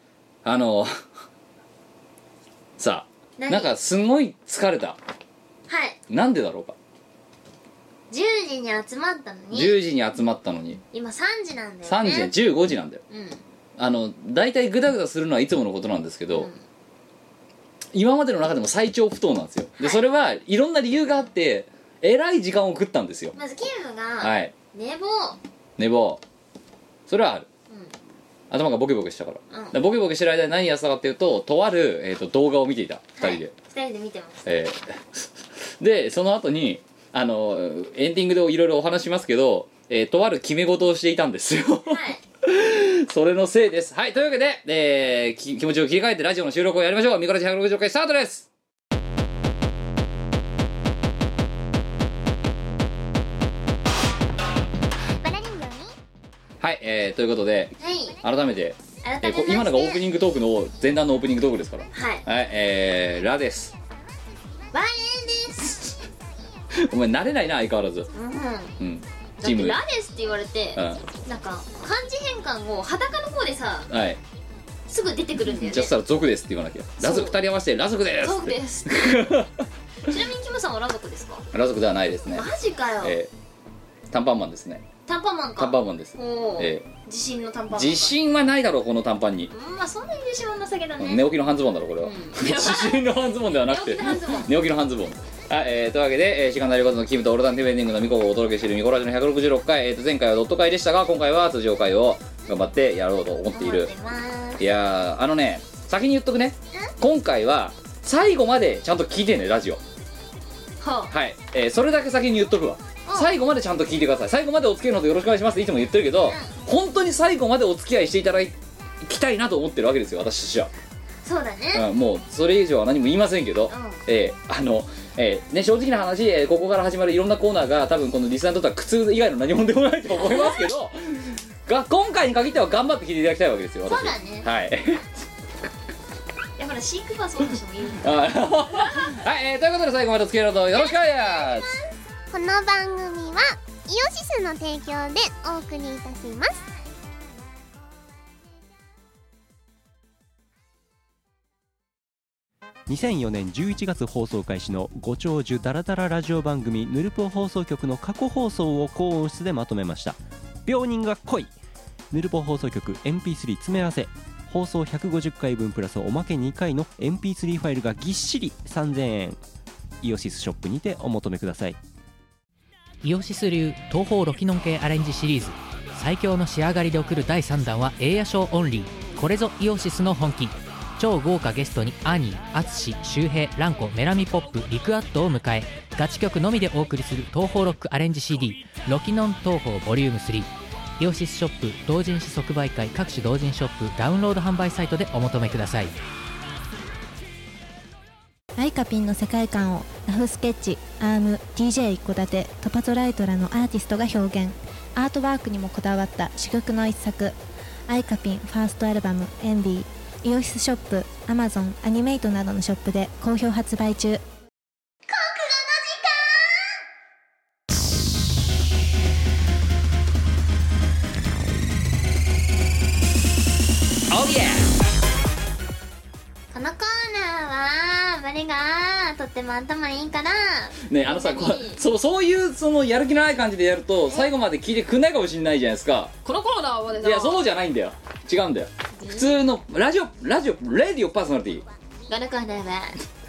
あの、 さあ、何なんかすごい疲れた。はいなんでだろうか。 10時に集まったのに10時に集まったのに、今3時なんだよね3時、15時なんだよ。うんあの、大体グダグダするのはいつものことなんですけど、今までの中でも最長不当なんですよ。で、はいそれはいろんな理由があって、えらい時間を食ったんですよ。まずキムはがい。寝坊寝坊。それはある。うん頭がボケボケしたから,、うんボケボケしてる間に何やってたかっていうととある、えー、と動画を見ていた2人で、はい二人で見てますえーでその後にあのエンディングでいろいろお話しますけど、えーとある決め事をしていたんですよ はいそれのせいですはいというわけで、えーき気持ちを切り替えてラジオの収録をやりましょうミコラジ160回スタートですバラ人形にはい、えーということではい改めて、改えーめましこて今のがオープニングトークの前段のオープニングトークですからはいはいえー、ラですバレですお前慣れないな相変わらずうんうんだっチーてムラですって言われてなんか漢字変換を裸の方でさうんはいすぐ出てくるんだよじゃあそねしたら「族です」って言わなきゃ「ラそ族う2人合わせてラ族です」そうってです ちなみにキムさんはラ族ですかラ族ではないですねマジかよ、えー、短パンマンですね短パンマンか短パンマンですおお、え自信の短パンマンか自信はないだろうこの短パンにうんまあそんなに自信はなさげだね寝起きの半ズボンだろこれは、うん 自信の半ズボンではなくて寝起きの半ズボン寝起きの半ズボン はい、えー、というわけで、えー、シガナリコズのキムとオルタンティベンディングのミコがお届けしているミコラジの166回、えー、と前回はドット会でしたが今回は通常会を頑張ってやろうと思っている思ってますいやーあのね先に言っとくね今回は最後までちゃんと聞いてねラジオははい、えーそれだけ先に言っとくわうん最後までちゃんと聞いてください最後までお付き合いのほどよろしくお願いしますっていつも言ってるけど、本当に最後までお付き合いしていただきたいなと思ってるわけですよ私としあそうだてねは、うん、もうそれ以上は何も言いませんけど、うんえーあの、えーね、正直な話、えーここから始まるいろんなコーナーが多分このリスナーにとっては苦痛以外の何もでもないと思いますけ どが今回に限っては頑張って聞いていただきたいわけですよ私そうだねはいだから飼育バそうとしてもいいんだあはい、えーということで最後までお付き合いのほどよろしくお願いしますこの番組はイオシスの提供でお送りいたします2004年11月放送開始のご長寿ダラダララジオ番組「ヌルポ放送局」の過去放送を高音質でまとめました病人が来いヌルポ放送局 MP3 詰め合わせ放送150回分プラスおまけ2回の MP3 ファイルがぎっしり3000円イオシスショップにてお求めくださいイオシス流東方ロキノン系アレンジシリーズ最強の仕上がりで送る第3弾はエイヤショーオンリーこれぞイオシスの本気超豪華ゲストにアニー、アツシ、周平、ランコ、メラミポップ、リクアットを迎えガチ曲のみでお送りする東方ロックアレンジ CD ロキノン東方ボリューム3イオシスショップ同人誌即売会各種同人ショップダウンロード販売サイトでお求めくださいライカピンの世界観をラフスケッチアーム DJ 一戸建てトパトライトらのアーティストが表現アートワークにもこだわった珠玉の一作アイカピンファーストアルバム「エンディ」イオシスショップアマゾンアニメイトなどのショップで好評発売中このコーナーはバレがとっても頭いいからねあのさ本こ当にそうそういうそのやる気のない感じでやると最後まで聞いてくんないかもしれないじゃないですかこのコーナーはでいやそうじゃないんだよ違うんだよ普通のラジオラジオレディオパーソナリティこのコーナーは